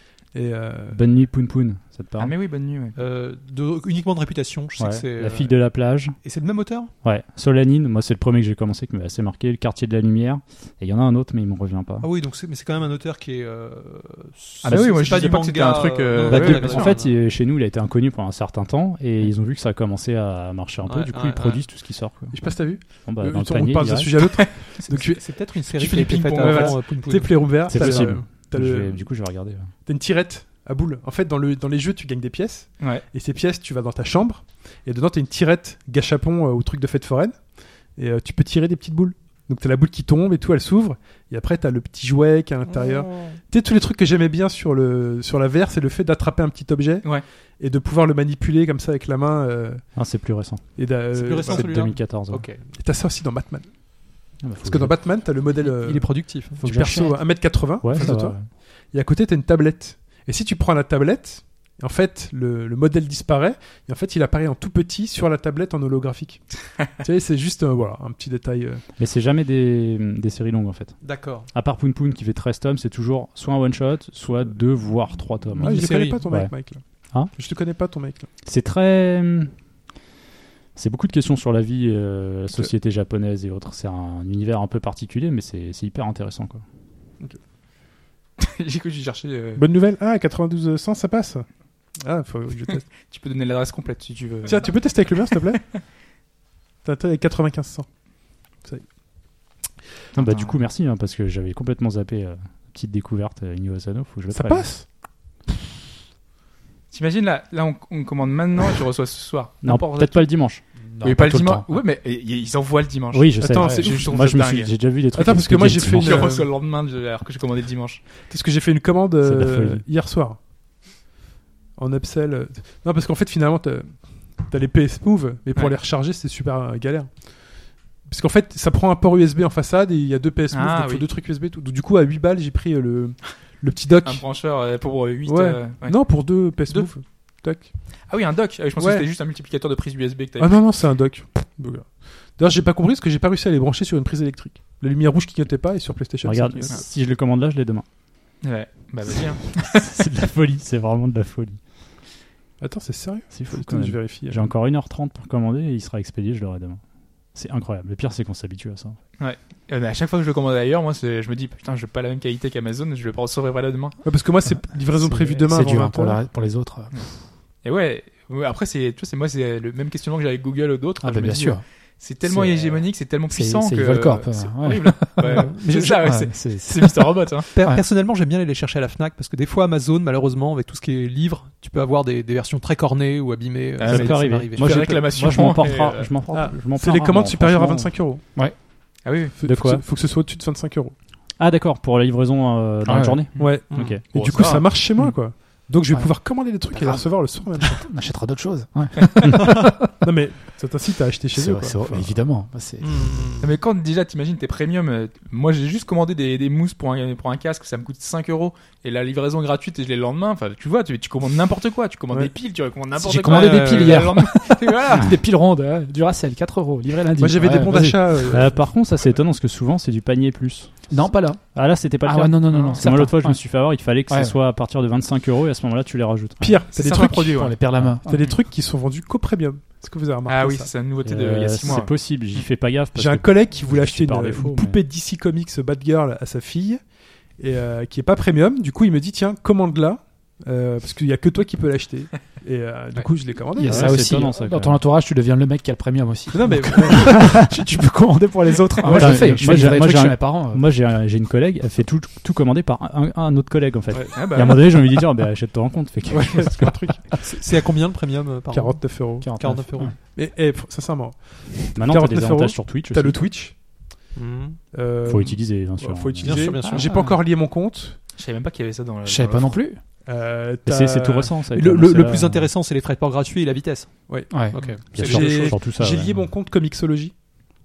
Et euh, Bonne nuit, Poun Poun, ça te Ah, parle mais oui, bonne nuit. ouais. Euh, de- uniquement de réputation, je sais Ouais. que c'est. La euh, fille de la plage. Et c'est le même auteur Ouais, Solanine, moi c'est le premier que j'ai commencé qui m'a assez marqué, le quartier de la lumière. Et il y en a un autre, mais il me revient pas. Ah oui, donc c'est, mais c'est quand même un auteur qui est. euh, Ah bah oui, c'est- moi, c'est je disais pas que c'était un truc, euh, non, Bah, ouais, de- ouais, bien en sûr. fait, il- chez nous, il a été inconnu pendant un certain temps et ils ont vu que ça a commencé à marcher un peu. Ouais, du coup, ouais, ils produisent tout ce qui sort. Quoi. je sais pas si t'as vu. Bon, bah, Euh, dans le on panier, parle il d'un reste. sujet à l'autre. Donc tu c'est, c'est peut-être une tu série fais qui a des été faite ping-pong, avant, ouais. euh, Poun Poun. sais, Playroom VR, C'est t'as le- possible. t'as le- Je vais- du coup, je vais regarder. ouais. t'as une tirette à boules. En fait, dans, le, dans les jeux, tu gagnes des pièces. Ouais. Et ces pièces, tu vas dans ta chambre, et dedans, tu as une tirette gâchapon euh, au truc de fête foraine, et euh, tu peux tirer des petites boules. Donc t'as la boule qui tombe et tout, elle s'ouvre, et après t'as le petit jouet qui est à l'intérieur. Oh. Tu sais, tous les trucs que j'aimais bien sur, le, sur la VR, c'est le fait d'attraper un petit objet, Ouais. et de pouvoir le manipuler comme ça avec la main. euh, Ah, c'est plus récent. et d'a- C'est plus euh, récent, bah, C'est celui-là 2014. ouais. Ok. et T'as ça aussi dans Batman. Ah bah, faut Parce que que dans je- Batman, t'as le modèle euh, Il est productif. faut que du perso j'achète. à 1m80 Ouais, face ça de va, toi. ouais. Et à côté, t'as une tablette. Et si tu prends la tablette, en fait, le, le modèle disparaît. Et en fait, il apparaît en tout petit sur la tablette en holographique. tu sais, c'est juste euh, voilà, un petit détail. euh. Mais c'est jamais des, des séries longues en fait. D'accord. À part Poon Poon qui fait 13 tomes, c'est toujours soit un one shot, soit deux voire trois tomes. Ah, je ne connais mini-série. pas ton Ouais. mec, Mike. là. Hein je te connais pas ton mec. là. C'est très. C'est beaucoup de questions sur la vie, euh, la société japonaise et autres. C'est un univers un peu particulier, mais c'est c'est hyper intéressant. Quoi. J'ai cru que j'ai cherché. euh, Bonne nouvelle. Ah, 92 100, ça passe. Ah, faut que je teste. Tu peux donner l'adresse complète si tu veux. Tiens, tu peux tester avec le mien, s'il te plaît T'as t'as les 95 100. Putain, bah, Attends. du coup, merci, hein, parce que j'avais complètement zappé euh, petite découverte euh, Inyo Asano. Faut que je le Ça prenne. passe T'imagines là, là on, on commande maintenant et tu reçois ce soir. Non, N'importe peut-être pas le dimanche. Oui, pas, le tout le temps. dimanche. ouais, mais et- et ils envoient le dimanche. Oui, je sais. Attends, ouais. c'est juste, je trouve moi, ça je me dingue. suis, j'ai déjà vu des trucs. Attends, parce que moi, j'ai expédiés fait le Je une- le dimanche. reçois le lendemain de- alors que j'ai commandé le dimanche. Parce que j'ai fait une commande C'est de la euh, folie. hier soir. En upsell. euh. Non, parce qu'en fait, finalement, t'as t'as les PS Move, mais pour Ouais. les recharger, c'est super euh, galère. Parce qu'en fait, ça prend un port USB en façade et il y a deux PS Move, Ah, donc faut oui. deux trucs USB. tout. Du coup, à 8 balles, j'ai pris euh, le, le petit dock. Un brancheur euh, pour 8. Ouais. Non, pour deux PS Deux. Move. Dock. Ah oui, un dock. Ah oui, Je pensais Ouais. que c'était juste un multiplicateur de prise USB que t'avais. Ah non, non, c'est un dock. Donc, voilà. D'ailleurs, j'ai pas compris parce que j'ai pas réussi à les brancher sur une prise électrique. La lumière rouge qui clignotait pas et sur PlayStation. ça Regarde, clignote. si je le commande là, je l'ai demain. Ouais. Bah vas-y. hein. c'est de la folie, c'est vraiment de la folie. Attends, c'est sérieux C'est fou Attends, quand même. Je vérifie. hein. J'ai encore 1h30 pour commander et il sera expédié, je l'aurai demain. C'est incroyable. Le pire, c'est qu'on s'habitue à ça. Euh, mais à chaque fois que je le commande ailleurs, moi, c'est- je me dis putain, je veux pas la même qualité qu'Amazon. Je vais pas recevoir voilà demain. Ouais, parce que moi, c'est livraison C'est- prévue demain. C'est avant dur hein, 20. pour, la- pour les autres. Et ouais. ouais, Après, c'est, tu vois, c'est moi, c'est le même questionnement que j'avais avec Google ou d'autres. Ah, Je bah, me bien dis, sûr. C'est tellement C'est- euh, hégémonique, c'est tellement c'est- puissant c'est que Evolcorp, hein. c'est ouais. horrible. Ouais, c'est ça, ouais, c'est- c'est- c'est Mister Robot. Hein. Ouais. Personnellement, j'aime bien aller les chercher à la Fnac parce que des fois, Amazon, malheureusement, avec tout ce qui est livre, tu peux avoir des, des versions très cornées ou abîmées. euh, Ah, Ça ça m'est- peut ça m'est arriver. arrivé. Moi, Faire j'ai- réclamation Moi, je m'en et, portera. euh, Je m'en porte- Ah, je m'en C'est porte les commandes rarement, supérieures à franchement. 25 euros. Ah oui. Faut- De faut quoi que ce- Faut que ce soit au-dessus de 25 euros. Ah, d'accord, pour la livraison euh, dans Ah la ouais. journée. Ouais. Mm. Ok. Et Bon, du ça coup, va. ça marche chez moi, Mm. quoi. Donc je vais Ouais. pouvoir commander des trucs et les grave. recevoir le soir même. On achètera d'autres choses. non mais ça t'incite à acheter C'est chez eux. vrai, quoi. c'est vrai. Enfin, Mais Évidemment. Bah, c'est- Hmm. Non, mais quand déjà t'imagines tes premium, euh, moi j'ai juste commandé des, des mousses pour un, pour un casque, ça me coûte 5 euros et la livraison gratuite et je l'ai le lendemain. Enfin, tu vois, tu, tu commandes n'importe quoi, tu commandes Ouais. des piles, tu commandes n'importe quoi. j'ai commandé des euh, piles le hier. lendemain. voilà. Des piles rondes. hein. Duracell, 4 euros. Livré lundi. Moi j'avais Ouais, des bons vas-y. d'achat. euh, Euh, par contre, ça c'est étonnant parce que souvent c'est du panier plus. Non, pas là. Ah là, c'était pas le Ah cas. ouais, non, non, non. non, Parce que moi, l'autre fois, je certain. me suis fait avoir, il fallait que Ouais. ça soit à partir de 25 euros et à ce moment-là, tu les rajoutes. Pire, t'as C'est des ça, trucs, un produit, Ouais, On ouais. les perd la main. t'as des trucs qui sont vendus qu'au premium. Est-ce que vous avez remarqué Ah oui, ça c'est une nouveauté de il y Euh, a 6 mois. c'est possible, j'y fais pas gaffe. parce J'ai un que- collègue qui voulait je acheter suis par une, une défaut, mais- poupée DC Comics Bad Girl à sa fille et euh, qui est pas premium. Du coup, il me dit tiens, commande-la euh, parce qu'il y a que toi qui peux l'acheter. Et euh, du Ouais. coup, je l'ai commandé. Il y a Ouais, ça c'est aussi. étonnant, ça, quand Dans ton même. entourage, tu deviens le mec qui a le premium aussi. Non mais tu, tu peux commander pour les autres. Ah, moi, je ouais, le fais. mais- Je moi, fais j'ai- livrer des moi, trucs j'ai chez un- mes parents. Moi, j'ai un- j'ai une collègue, elle fait tout, tout commander par un, un autre collègue en fait. Ah bah, Et à un moment donné, j'ai envie de lui dire, bah, achète-toi en compte, fais quelque Ouais, chose. c'est un truc. Ah, C'est c'est à combien le premium euh, par an 49 euros. 49 euros. Mais eh, fr- sincèrement, Maintenant, t'as des 49 avantages euros, sur Twitch. t'as aussi. le Twitch. Hmm. euh, Faut utiliser, bien sûr. Ouais, faut utiliser. Bien sûr, bien sûr. J'ai pas encore lié mon compte. je savais même pas qu'il y avait ça dans le. Je savais dans pas le- non plus. Euh, Mais t'as- C'est c'est tout récent, ça. a été Le, le- annoncé le là, plus euh, intéressant, c'est les frais de port gratuits et la vitesse. Ouais. Ok. Bien c'est sûr, les- sur- sur tout ça. J'ai ouais. lié mon compte Comixology.